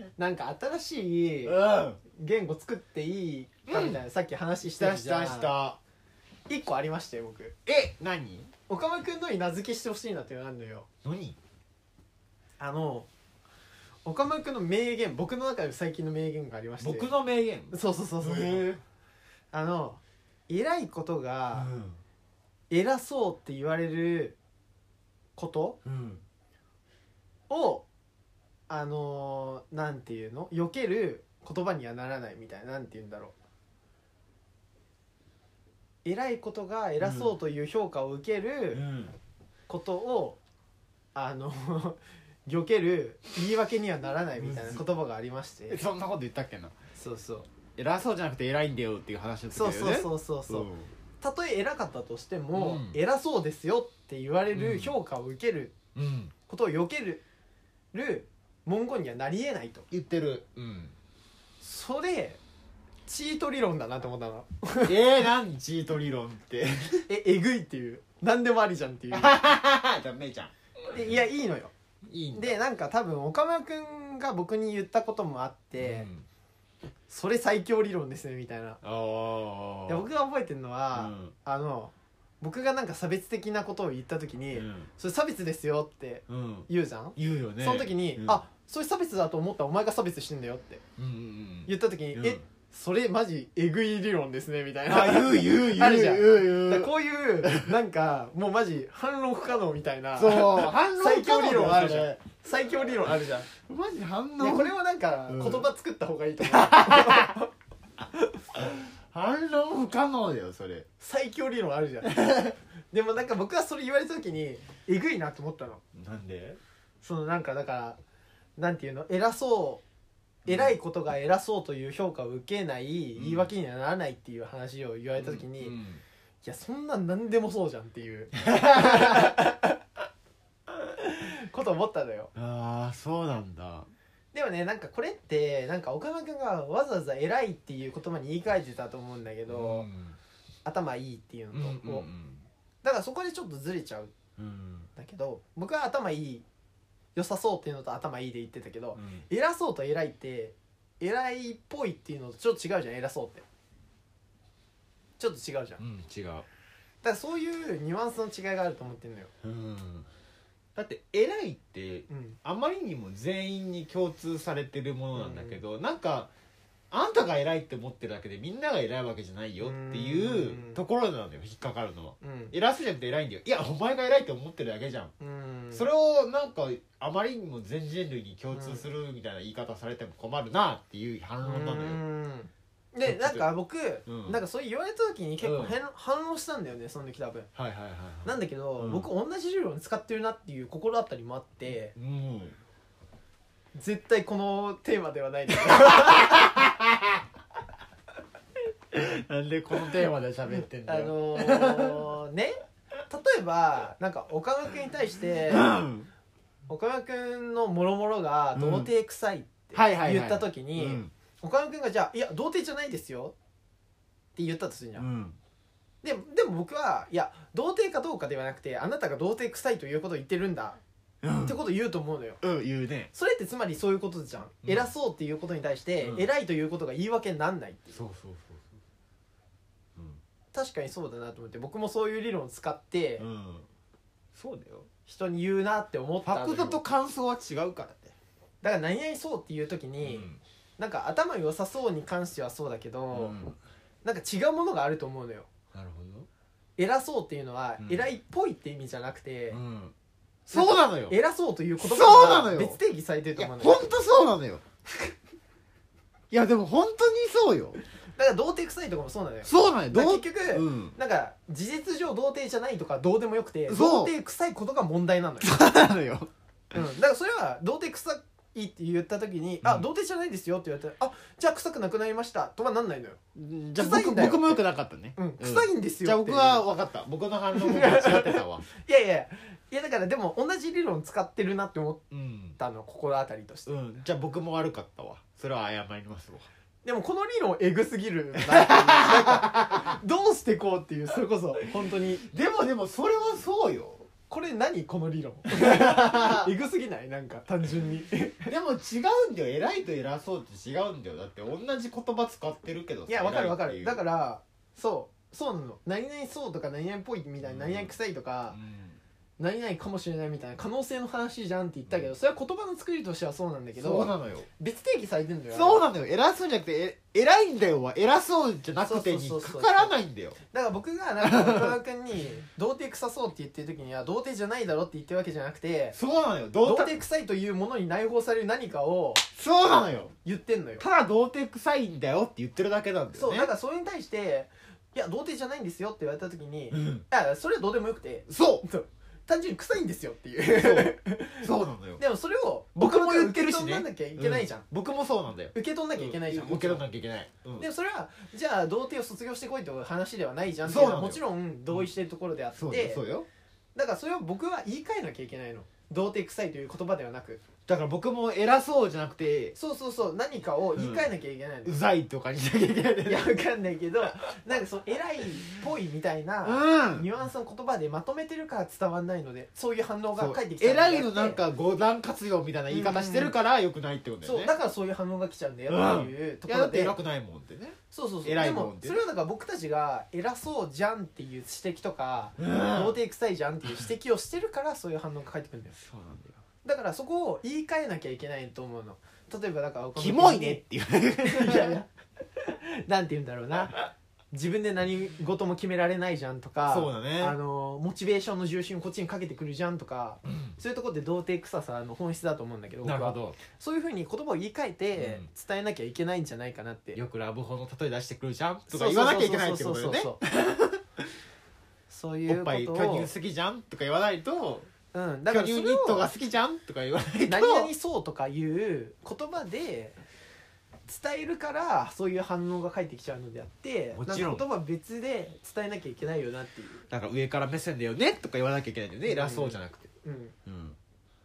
なんか新しいうん言語作っていいかみたいな、さっき話ししたたじしゃんたした一個ありましたよ僕え何岡間君のに名付けしてほしいなっていうのがあるのよ何あの岡間君の名言僕の中で最近の名言がありまして僕の名言そうそうそうそう、へあの偉いことがうん偉そうって言われることうんをあのーなんていうの避ける言葉にはならないみたいななんて言うんだろう偉いことが偉そうという評価を受けうるんことを、あの 避ける言い訳にはならないみたいな言葉がありましえてそんなこと言ったっけなそうそう偉そうじゃなくて偉いんだよっていう話だったそうけどそうねそうそうそうたとえ偉かったとしてうも、ん偉そうですよって言われうんる評価を受けるうんうんことを避けるる文言にはなり得ないと言ってるうんそれチート理論だなと思ったのえー何チート理論ってええぐいっていう何でもありじゃんっていう ダメじゃんでいやいいのよいいんだでなんか多分岡村君が僕に言ったこともあっうて、んそれ最強理論ですねみたいなああで僕が覚えてるのは、うんあの僕がなんか差別的なことを言った時に、うんそれ差別ですよってうん言うじゃん言うよねその時にう「んあそれ差別だと思ったらお前が差別してんだよ」ってうんうんうん言った時に「うんえそれマジえぐい理論ですね」みたいなあ言う言う言あうるじゃ言んう言うだからこういうなんかもうマジ反論不可能みたいなそう反論最強理論あるじゃんん最強理論あるじゃん マジ反で論これはなんかうん言葉作った方がいいと 思う反論不可能だよそれ最強理論あるじゃん でもなんか僕はそれ言われた時にえぐいなと思ったのなんでそのなんかだからなんていうの偉そう偉いことが偉そうという評価を受けないうん言い訳にはならないっていう話を言われた時に、ういんやそんなん何でもそうじゃんって いうこと思ったのよああそうなんだでもねなんかこれってなんか岡村君がわざわざ「偉い」っていう言葉に言い換えてたと思うんだけど、ん頭いいっていううんのと、こうだからそこでちょっとずれちゃうんうんうんだけど僕は頭いい良さそうっていうのと頭いいで言ってたけど、うん偉そうと偉いって偉いっぽいっていうのとちょっと違うじゃん偉そうってちょっと違うじゃんだうん違うからそういうニュアンスの違いがあると思ってんのようんだって偉いってうんあまりにも全員に共通されてるものなんだけど、なんかあんたが偉いって思ってるだけでみんなが偉いわけじゃないよっていううんところなのよ引っかかるのはうん偉そうじゃなくて偉いんだよいやお前が偉いって思ってるだけじゃん、うんそれをなんかあまりにも全人類に共通するみたいな言い方されても困るなっていう反論なのようんでなんか僕、うんなんかそう言われた時に結構うん変、反応したんだよねその時多分はいはいはいはいなんだけど、うん僕同じ理論使ってるなっていう心当たりもあってうん絶対このテーマではないんだけどなんでこのテーマで喋ってんあだよのーね例えばなんか岡村君に対してうん岡村君のもろもろが童貞臭いってはいはいはい言った時うに、ん岡村君がじゃあ「いや童貞じゃないですよ」って言ったとするじうゃん、んででも僕はいや童貞かどうかではなくてあなたが童貞臭いということを言ってるんだうんってことを言うと思うのようん言うねそれってつまりそういうことじゃん、うん偉そうっていうことに対して、うん偉いということが言い訳になんないそうそうそうそううん確かにそうだなと思って僕もそういう理論を使ってうんそうだよ人に言うなって思ったのよ感想は違うからねだから何々そうっていう時うに、んなんか頭良さそうに関してはそうだけど、なんか違うものがあると思うのよなるほ偉そうっていうのは、うん偉いっぽいって意味じゃなくてど、んそうなのよ偉そうという言そうな葉のがよ別定義されてるいとや思うのよ本当そうなのよいやでも本当にそうよだから童貞臭いとかもそうなのよそうなのよだからどう結局、うんなんか事実上童貞じゃないとかどうでもよくてそう童貞臭いことが問題 なのよ、そうなのようん、だからそれは童貞臭いって言った時に「あうん童貞じゃないですよ」って言われたら「あじゃあ臭くなくなりました」とはなんないのよ、 じゃあ臭い僕んだよ僕もよくなかったねうん、臭いんですじゃあよって僕は分かった僕の反応も間違ってた わいやいやいやだからでも同じ理論使ってるなって思っうんたの心当たりとして、うんじゃあ僕も悪かったわそれは謝りますわでもこの理論エグすぎるなっていう なんかどうしてこうっていうそれこそ本当にでもでもそれはそうよこれ何この 理論えぐすぎないなんか単純にでも違うんだよ偉いと偉そうって違うんだよだって同じ言葉使ってるけどいやわかるわか偉いるっていだうからそうそうなの何々そうとか何々っぽいみたいな、うん何々臭いとかうん何々かもしれないみたいな可能性の話じゃんって言ったけど、それは言葉の作りとしてはそうなんだけそうどなのよ別定義されてんだよそうだなのよ偉そうじゃなくてえ偉いんだよは偉そうじゃなくてにそうそうそうそかうからないんだよだから僕がなんか岡田君に「童貞臭そう」って言ってる時には童貞じゃないだろって言ってるわけじゃなくてそうなのよ童童貞貞臭いというものに内包される何かをそうなのよ言ってんのよただ童貞臭いんだよって言ってるだけなんだよそうねだからそれに対して「いや童貞じゃないんですよ」って言われた時に「いうんやそれはどうでもよくてそう単純に臭いんですよ」っていそううそうなのよでもそれを僕も言ってる受しけ取ねらな きゃいけないじゃん、う僕もそうなんだよ受け取んなきゃいけないじゃうん、受け取らなきゃいけないうんでもそれはじゃあ童貞を卒業してこいという話ではないじゃんそうなのよもちろん同意してるところであって、そうよそうよだからそれを僕は言い換えなきゃいけないの童貞臭いという言葉ではなくだから僕も偉そうじゃなくてそうそうそう何かを言い換えなきゃいけないの、うざいとかにしなきゃいけないんだよいねやわかんないけどなんかその偉いっぽいみたいなうんニュアンスの言葉でまとめてるから伝わんないのでそういう反応がそう返ってきちゃうんだ偉よいのなんか五段活用みたいな言い方してるからよくないってことだよそうねだからそういう反応が来ちゃうんだよっていうといやこだろっでて偉くないもんってねそうそうそう偉いでもんもってそれはだから僕たちが偉そうじゃんっていう指摘とかうん童貞臭いじゃんっていう指摘をしてるからそういう反応が返ってくるんだよそうなんだよだからそこを言い換えなきゃいけないと思うの例えばだから岡キ村モい君ねっにていういやいや なんて言うんだろうな自分で何事も決められないじゃんとかそうだねあのモチベーションの重心をこっちにかけてくるじゃんとか、そういうとこって童貞臭さの本質だと思うんだけど僕なはるほどそういうふうに言葉を言い換えてうん伝えなきゃいけないんじゃないかなってよくラブホの例え出してくるじゃんとか言わなきゃいけないってことだよねそうそうそうそうそうそういおっうぱいこと巨を乳好きじゃんとか言わないとうんだか巨らそ乳れニをットが好きじゃんとか言わないと何々そうとかいう言葉で伝えるからそういう反応が返ってきちゃうのであってもちろんなか言葉別で伝えなきゃいけないよなっていなんか上から目線だよねとか言わなきゃいけないんだよねうん偉そうじゃなくてう、うん、うん